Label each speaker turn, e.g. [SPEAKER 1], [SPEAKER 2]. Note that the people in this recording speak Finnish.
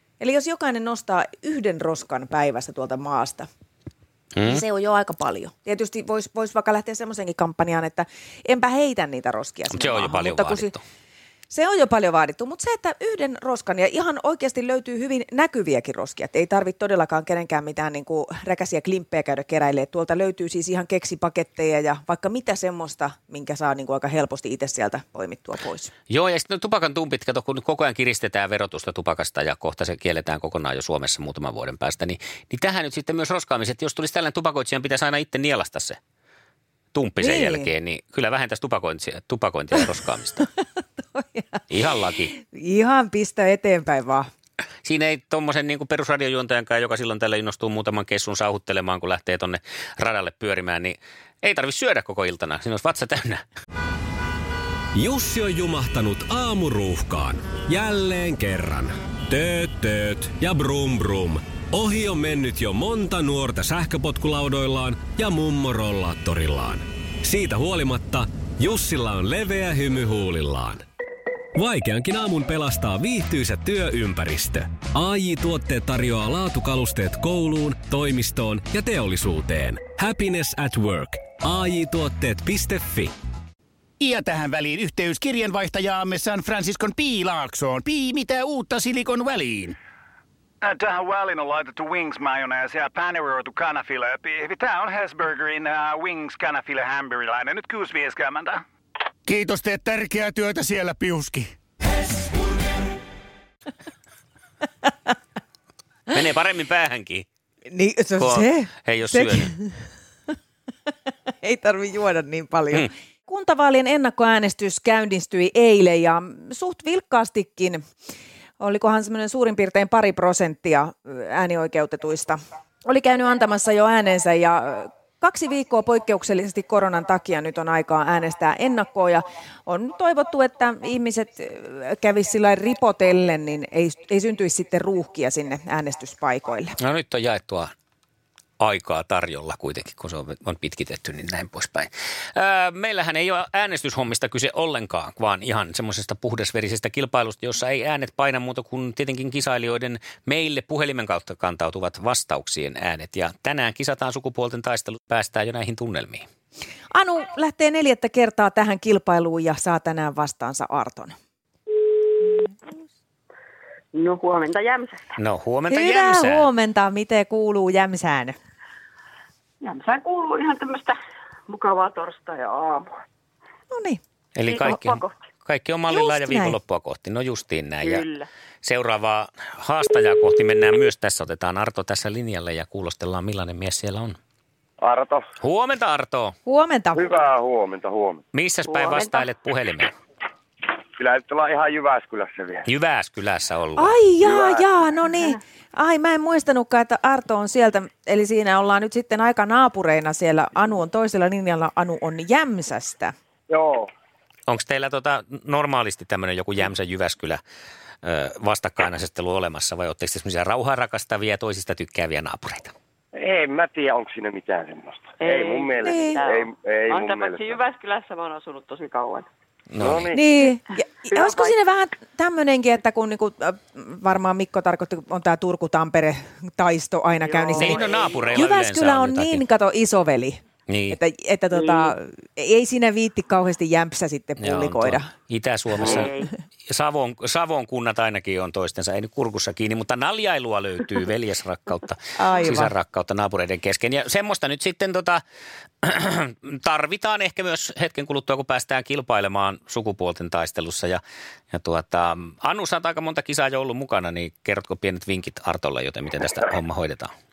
[SPEAKER 1] Eli jos jokainen nostaa yhden roskan päivässä tuolta maasta, Mm. Se on jo aika paljon. Tietysti voisi vois vaikka lähteä semmoisenkin kampanjaan, että enpä heitä niitä roskia sinne
[SPEAKER 2] Se on jo
[SPEAKER 1] maahan,
[SPEAKER 2] paljon
[SPEAKER 1] mutta kun
[SPEAKER 2] vaadittu.
[SPEAKER 1] se on jo paljon vaadittu, mutta se, että yhden roskan, ja ihan oikeasti löytyy hyvin näkyviäkin roskia, että ei tarvitse todellakaan kenenkään mitään niin kuin räkäsiä klimppejä käydä keräilemään. Tuolta löytyy siis ihan keksipaketteja ja vaikka mitä semmoista, minkä saa niin kuin aika helposti itse sieltä poimittua pois.
[SPEAKER 2] Joo, ja sitten no tupakan tumpit, kato, kun nyt koko ajan kiristetään verotusta tupakasta ja kohta se kielletään kokonaan jo Suomessa muutaman vuoden päästä, niin, niin tähän nyt sitten myös roskaamiset, jos tulisi tällainen tupakoitsijan, pitäisi aina itse nielasta se tumppi sen
[SPEAKER 1] Niin.
[SPEAKER 2] jälkeen, niin kyllä vähentäisi tupakointia, tupakointia ja roskaamista. Ihan laki.
[SPEAKER 1] Ihan pistä eteenpäin vaan.
[SPEAKER 2] Siinä ei tuommoisen niin perusradiojuontajankaan, joka silloin tällä innostuu muutaman kessun sauhuttelemaan, kun lähtee tonne radalle pyörimään, niin ei tarvitse syödä koko iltana. Siinä olisi vatsa täynnä.
[SPEAKER 3] Jussi on jumahtanut aamuruuhkaan. Jälleen kerran. Tööt, tööt ja brum brum. Ohi on mennyt jo monta nuorta sähköpotkulaudoillaan ja mummorollaattorillaan. Siitä huolimatta Jussilla on leveä hymy huulillaan. Vaikeankin aamun pelastaa viihtyisä työympäristö. AI-tuotteet tarjoaa laatukalusteet kouluun, toimistoon ja teollisuuteen. Happiness at work. AJ-tuotteet.fi.
[SPEAKER 4] Ja tähän väliin yhteys kirjanvaihtajaamme San Franciscon P. Laaksoon. Pii, mitä uutta Silikon väliin?
[SPEAKER 5] Ä, Äh, Tähän väliin on laitettu wings mayonnaise ja paneroitu kanafila. Tämä on Hesburgerin uh, wings kanafila hamburilainen. Nyt 6.50.
[SPEAKER 4] Kiitos, teet tärkeää työtä siellä, Piuski.
[SPEAKER 2] Menee paremmin päähänkin.
[SPEAKER 1] Niin, se,
[SPEAKER 2] kun on-
[SPEAKER 1] se,
[SPEAKER 2] Ei ole
[SPEAKER 1] sekin.
[SPEAKER 2] syönyt.
[SPEAKER 1] ei tarvi juoda niin paljon.
[SPEAKER 2] Mm.
[SPEAKER 1] Mm. Kuntavaalien ennakkoäänestys käynnistyi eilen ja suht vilkkaastikin, olikohan semmoinen suurin piirtein pari prosenttia äänioikeutetuista, oli käynyt antamassa jo äänensä ja ö, kaksi viikkoa poikkeuksellisesti koronan takia nyt on aikaa äänestää ennakkoa ja on toivottu, että ihmiset kävisivät sillä lailla ripotellen, niin ei, ei syntyisi sitten ruuhkia sinne äänestyspaikoille.
[SPEAKER 2] No nyt on jaettua aikaa tarjolla kuitenkin, kun se on, on pitkitetty, niin näin poispäin. Ää, meillähän ei ole äänestyshommista kyse ollenkaan, vaan ihan semmoisesta puhdasverisestä kilpailusta, jossa ei äänet paina muuta kuin tietenkin kisailijoiden meille puhelimen kautta kantautuvat vastauksien äänet. Ja tänään kisataan sukupuolten taistelu, päästään jo näihin tunnelmiin.
[SPEAKER 1] Anu lähtee neljättä kertaa tähän kilpailuun ja saa tänään vastaansa Arton.
[SPEAKER 6] No huomenta Jämsästä.
[SPEAKER 2] No huomenta
[SPEAKER 1] Hyvää
[SPEAKER 2] Jämsää.
[SPEAKER 1] huomenta, miten kuuluu Jämsään?
[SPEAKER 6] Jämsään kuuluu ihan tämmöistä mukavaa torstai aamua.
[SPEAKER 1] No niin,
[SPEAKER 2] Eli kaikki,
[SPEAKER 6] Viikonloppua kohti.
[SPEAKER 2] kaikki on
[SPEAKER 1] Just
[SPEAKER 2] mallillaan ja
[SPEAKER 1] näin.
[SPEAKER 2] viikonloppua kohti. No justiin näin. Ja
[SPEAKER 6] Kyllä.
[SPEAKER 2] seuraavaa haastajaa kohti mennään myös tässä. Otetaan Arto tässä linjalle ja kuulostellaan millainen mies siellä on.
[SPEAKER 7] Arto,
[SPEAKER 2] Huomenta Arto.
[SPEAKER 1] huomenta.
[SPEAKER 7] hyvää huomenta, huomenta.
[SPEAKER 2] Missäs päin
[SPEAKER 6] Huomenta.
[SPEAKER 2] vastailet puhelimeen?
[SPEAKER 7] Kyllä nyt ollaan ihan Jyväskylässä vielä.
[SPEAKER 2] Jyväskylässä ollaan.
[SPEAKER 1] Ai jaa, jaa, no niin. Ai mä en muistanutkaan, että Arto on sieltä, eli siinä ollaan nyt sitten aika naapureina siellä. Anu on toisella linjalla, Anu on Jämsästä.
[SPEAKER 7] Joo,
[SPEAKER 2] Onko teillä tota, normaalisti tämmöinen joku Jämsä Jyväskylä ö, vastakkainasettelu olemassa vai oletteko te semmoisia rauhaa rakastavia ja toisista tykkääviä naapureita?
[SPEAKER 7] en mä tiedä, onko siinä mitään semmoista. Ei, ei mun mielestä.
[SPEAKER 1] Ei.
[SPEAKER 7] ei, ei
[SPEAKER 6] Mä oon
[SPEAKER 7] mun
[SPEAKER 6] tämän
[SPEAKER 7] mielestä.
[SPEAKER 6] Niin. Jyväskylässä, mä oon asunut tosi kauan.
[SPEAKER 7] No niin.
[SPEAKER 1] Niin, ja, ja
[SPEAKER 6] Hyvä
[SPEAKER 1] olisiko
[SPEAKER 6] paikka.
[SPEAKER 1] siinä vähän tämmöinenkin, että kun niinku, äh, varmaan Mikko tarkoitti, kun on tämä Turku-Tampere-taisto aina käynnissä.
[SPEAKER 2] Niin, no naapureilla
[SPEAKER 1] Jyväskylä
[SPEAKER 2] yleensä
[SPEAKER 1] on
[SPEAKER 2] jotakin.
[SPEAKER 1] niin, kato, isoveli.
[SPEAKER 2] Niin.
[SPEAKER 1] Että, että tota,
[SPEAKER 7] Niin.
[SPEAKER 1] ei siinä viitti kauheasti jämpsä sitten
[SPEAKER 2] Ne on
[SPEAKER 1] pullikoida.
[SPEAKER 2] tuo- Itä-Suomessa. Savon, Savon kunnat ainakin on toistensa, ei nyt kurkussa kiinni, mutta naljailua löytyy, veljesrakkautta,
[SPEAKER 1] Aivan.
[SPEAKER 2] sisarrakkautta naapureiden kesken. Ja semmoista nyt sitten tota, tarvitaan ehkä myös hetken kuluttua, kun päästään kilpailemaan sukupuolten taistelussa. Ja, ja tuota, Anu, sä oot aika monta kisaa jo ollut mukana, niin kerrotko pienet vinkit Artolle, joten miten tästä homma hoidetaan?